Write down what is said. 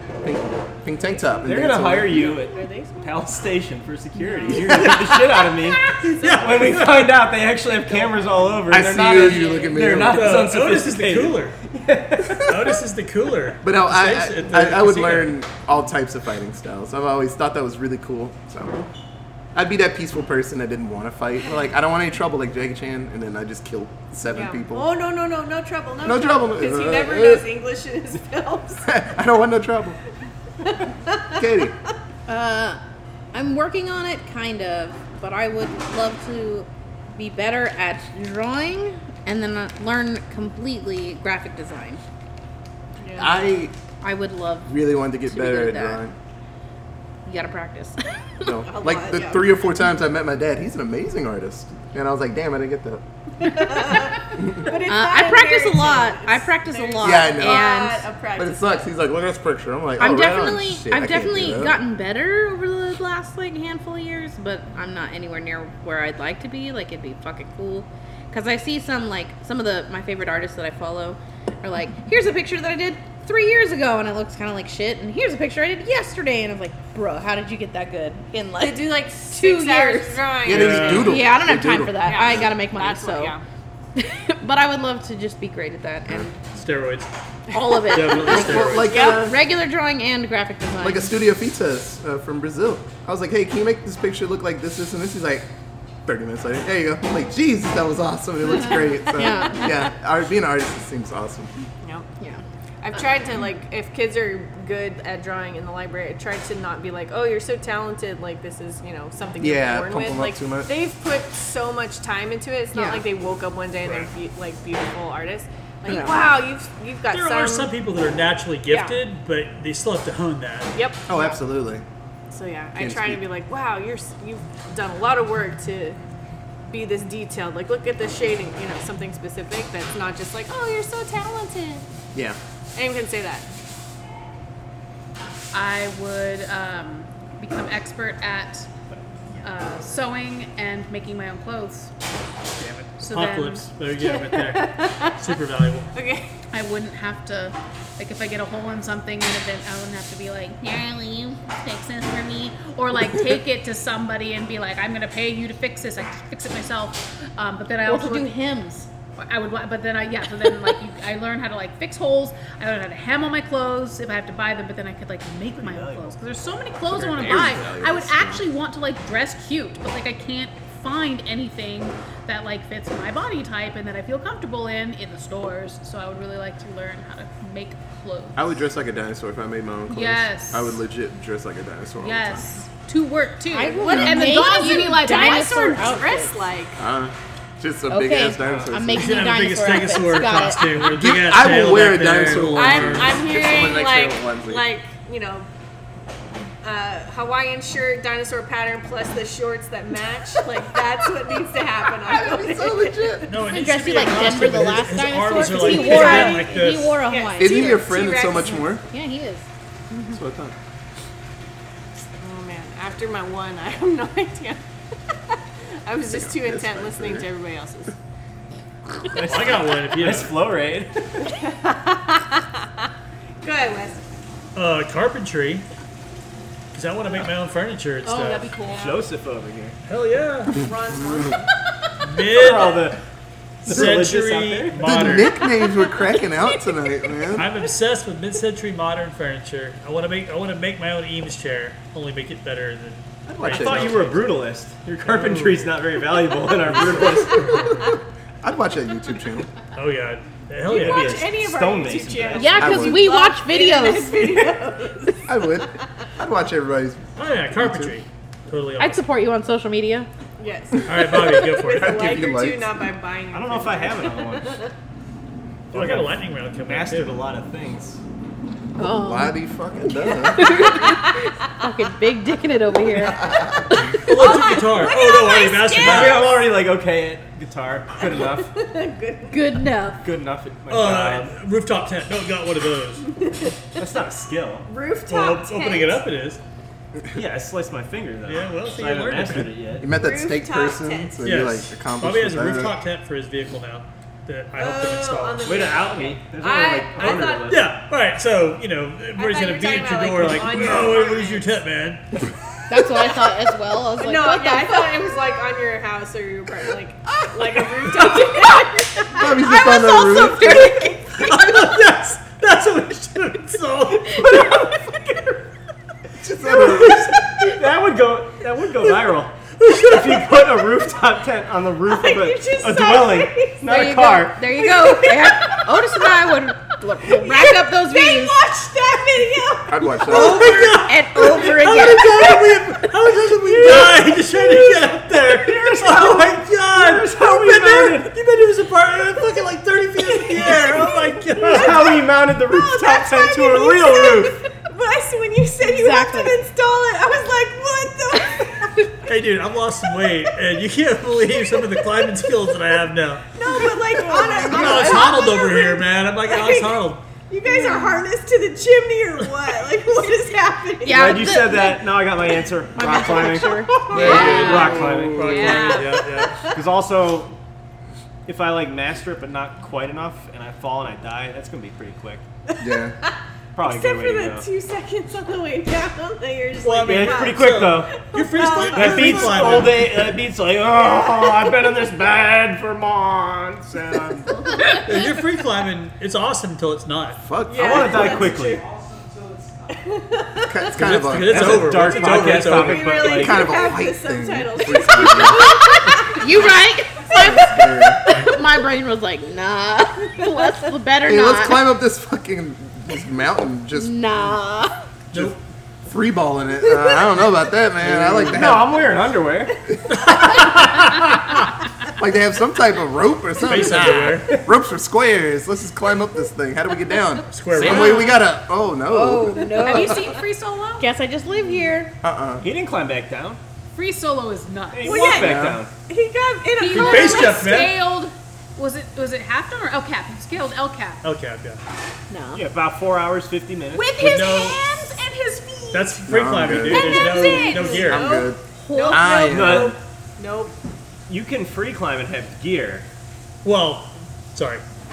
pink, pink tank top. And They're dance gonna all hire night. you Are at they smart? Pal Station for security. You're gonna beat the shit out of me when we find out they actually have cameras all over. and I they're see not you, as- you look at me. "Oh, They're not as So, "Oh, Otis is the unsophisticated. cooler. Otis is the cooler. But no, I, At the I, I, I would casino. learn all types of fighting styles. I've always thought that was really cool. So I'd be that peaceful person that didn't want to fight. Like I don't want any trouble, like Jackie Chan, and then I just kill seven Yeah. people. Oh no no no no trouble no, No trouble. because he Uh, never uh. knows English in his films. I don't want no trouble. Katie, Uh, I'm working on it, kind of, but I would love to be better at drawing and then uh, learn completely graphic design. I I would love. really wanted to get Should we better go at to that? drawing. You gotta practice. Uh, No, A like lot, the yeah. three or four times I met my dad, he's an amazing artist, and I was like, damn, I didn't get that. But it's Uh, not I practice a inherited. lot. I practice a There's lot. Yeah, I know. a lot And of But it practice. sucks. He's like, look at this picture. I'm like, oh, I'm right on. definitely, Shit, I can't I've do definitely that. gotten better over the last like handful of years, but I'm not anywhere near where I'd like to be. Like it'd be fucking cool, because I see some like some of the my favorite artists that I follow are like, here's a picture that I did three years ago and it looks kind of like shit, and here's a picture I did yesterday and I'm like, bro, how did you get that good in They like? do like two six hours years. of drawing. Yeah, they just doodle. Yeah, I don't have They time doodle. for that. Yeah. I gotta make money, That's so. what, yeah. but I would love to just be great at that and Steroids. all of it. Definitely steroids. Like, uh, Regular drawing and graphic design. like a studio fitas uh, from Brazil. I was like, hey, can you make this picture look like this, this, and this? He's like, 30 minutes later, there you go. I'm like, Jesus, that was awesome. It looks great. So, Yeah. yeah, art, being an artist seems awesome. Yep. yeah. I've tried to like if kids are good at drawing in the library, I tried to not be like, oh, you're so talented. Like this is you know something Yeah, you're born pump with. them up like too much. they've put so much time into it. It's not Yeah. like they woke up one day and they're Right. be- like beautiful artists. Like Yeah. wow, you've you've got There some. are some people that are naturally gifted, but they still have to hone that. Yep. Oh, absolutely. So yeah, I Can't try to speak. be like, wow, you're s- you've done a lot of work to be this detailed. Like look at the shading. You know something specific that's not just like, oh, you're so talented. Yeah. Anyone can say that. I would um, become expert at uh, sewing and making my own clothes. Damn it. So then- Apocalypse. There you go, right there. Super valuable. Okay. I wouldn't have to, like, if I get a hole in something in an event, I wouldn't have to be like, "Yeah, will you fix this for me?" Or like take it to somebody and be like, "I'm gonna pay you to fix this. I can fix it myself." Um, but then I Or also to do would, hymns. I would, but then I yeah. So then like you, I learned how to like fix holes. I learned how to hem on my clothes if I have to buy them. But then I could like make my own clothes because there's so many clothes I want to Very buy. valuable I would skill. actually want to like dress cute, but like I can't find anything that like fits my body type and that I feel comfortable in in the stores. So I would really like to learn how to make clothes. I would dress like a dinosaur if I made my own clothes. Yes. I would legit dress like a dinosaur. yes, to work too. I will and the make dogs you would be like dinosaur dinosaur. outfits. Dress like. All the time. Uh, just a big Okay, ass dinosaur. I'm making He's gonna you have the biggest stegosaur dinosaur outfits. Got it. costume. with Give- a big-ass I will tail wear a back there. dinosaur. I'm, I'm Get someone hearing next like to a onesie. like you know uh, Hawaiian shirt dinosaur pattern plus the shorts that match. like that's what needs to happen. That would On be the so legit. No, it He needs dressed to be like a costume, Denver the but his- last his dinosaur arms are 'cause like, he wore down a, like he this. wore a Yes. Hawaiian. Isn't he T-Rex- your friend that's so T-Rex. much more? Yeah, he is. That's what I thought. oh man, after my one, I have no idea. I was just too intent listening to everybody else's. I got one. If you Nice flow rate. Go ahead, Wes. uh, carpentry, because I want to make my own furniture and Oh, stuff. that'd be cool. Joseph over here. Hell yeah! Ron's mom. For all Mid the the religious out century there. The modern. nicknames were cracking out tonight, man. I'm obsessed with mid century modern furniture. I want to make I want to make my own Eames chair. Only make it better than. I'd I watch that. thought you YouTube- were a brutalist. Your carpentry's not very valuable in our brutalist. I'd watch that YouTube channel. Oh yeah! Hell You yeah! be watch a any of our stonemason YouTube back. channels? Yeah, I because would. we watch Love videos. videos. I would. I'd watch everybody's. Oh yeah! Carpentry. Totally. I'd Awesome. support you on social media. yes. All right, Bobby, go for it. With a I'd give like you or two, likes. not by buying. I don't know if I have another one. Oh, I got a lightning round coming. up, Mastered a too. lot of things. Oh, Lottie fucking duh. fucking big dick in it over here. Electric guitar. Oh no! I already mastered I that. am already like okay at guitar. Good enough. Good enough. Good enough at my job. Uh, rooftop tent. No, got one of those. That's not a skill. Well, Rooftop tent. opening it up, it is. Yeah, I sliced my finger though. Yeah, well, see, you So I haven't learned it. mastered it yet. You met that steak Rooftop person, tent. so you like Yes. accomplished. Bobby has a that. rooftop tent for his vehicle now. that I hope they Oh, install. on the- Way to out me. There's only I- like I 100 thought- of us. yeah, all right. So you know, everybody's thought gonna you were beat at talking your about, door like, like, on your "No, what apartment." is your tip, man?" That's what I thought as well. I was like, no, what yeah, I the thought it was like on your house or your apartment, like like a rooftop. Bobby's just on the roof. yes, that's what we should install. Just on the roof. That would go. That would go viral. if you put a rooftop tent on the roof of You're a, just a so dwelling, crazy. not There a you car. Go. There you go. Yeah. Otis and I would, would rack up those they views watched that I'd watch that. and over again. How many times have we- how many times have we died just trying to get up there? oh my god! here's how we You've been there. mounted- You've been to his apartment. I'm uh, fucking like 30 feet in the air. Oh my god! That's how he mounted Oh, the rooftop that's tent why we to a need real roof. video. But I s- when you said you have to Exactly. install it, I was like, what the? Hey dude, I've lost some weight, and you can't believe some of the climbing skills that I have now. no, but like on a, on Alex a- Honnold over here, man. I'm like "Oh, Alex Honnold. You guys are harnessed to the chimney or what? Like what is happening? Yeah. Glad you the- said that. Now I got my answer. Rock climbing. Yeah. Rock climbing. Rock climbing, Yeah. yeah, yeah. Because also, if I like master it but not quite enough, and I fall and I die, that's gonna be pretty quick. Yeah. Probably Except a for good way the to go. two seconds on the way down that you're just Well, I like, mean, yeah, "Wow." it's pretty quick So- though. You're free slide- That you're free beats sliding. all day. That beats like, oh, I've been in this bed for months. And I'm, Yeah, You're free climbing. It's awesome until it's not. Fuck. Yeah. I want to die That's quickly. It's kind of It's a. over. dark it's over. It's podcast over. We topic. really Like- Kind of a should have white the thing. subtitles. You right? Yeah. My brain was like, nah. Let's the better Hey, not. let's climb up this fucking this mountain. Just Nah. Nope. free balling it. Uh, I don't know about that, man. I like to No, have I'm wearing underwear. like to have some type of rope or something. Face everywhere. Ropes are squares. Let's just climb up this thing. How do we get down? Square Same root. way we gotta. Oh no. Have you no. seen Free Solo? Guess I just live here. He didn't climb back down. Free solo is nuts. He Well, walked yeah. back down. He got in a He car was base wreck. jumped, man. scaled. Was it was it half done or L cap? He Scaled L cap Okay, okay. No. Yeah, about four hours, fifty minutes. with his no- hands and his feet. That's free No, I'm climbing, good. dude. And There's that's no, no it. gear. I'm good. nope, I nope, am- nope, nope. You can free climb and have gear, Well, sorry.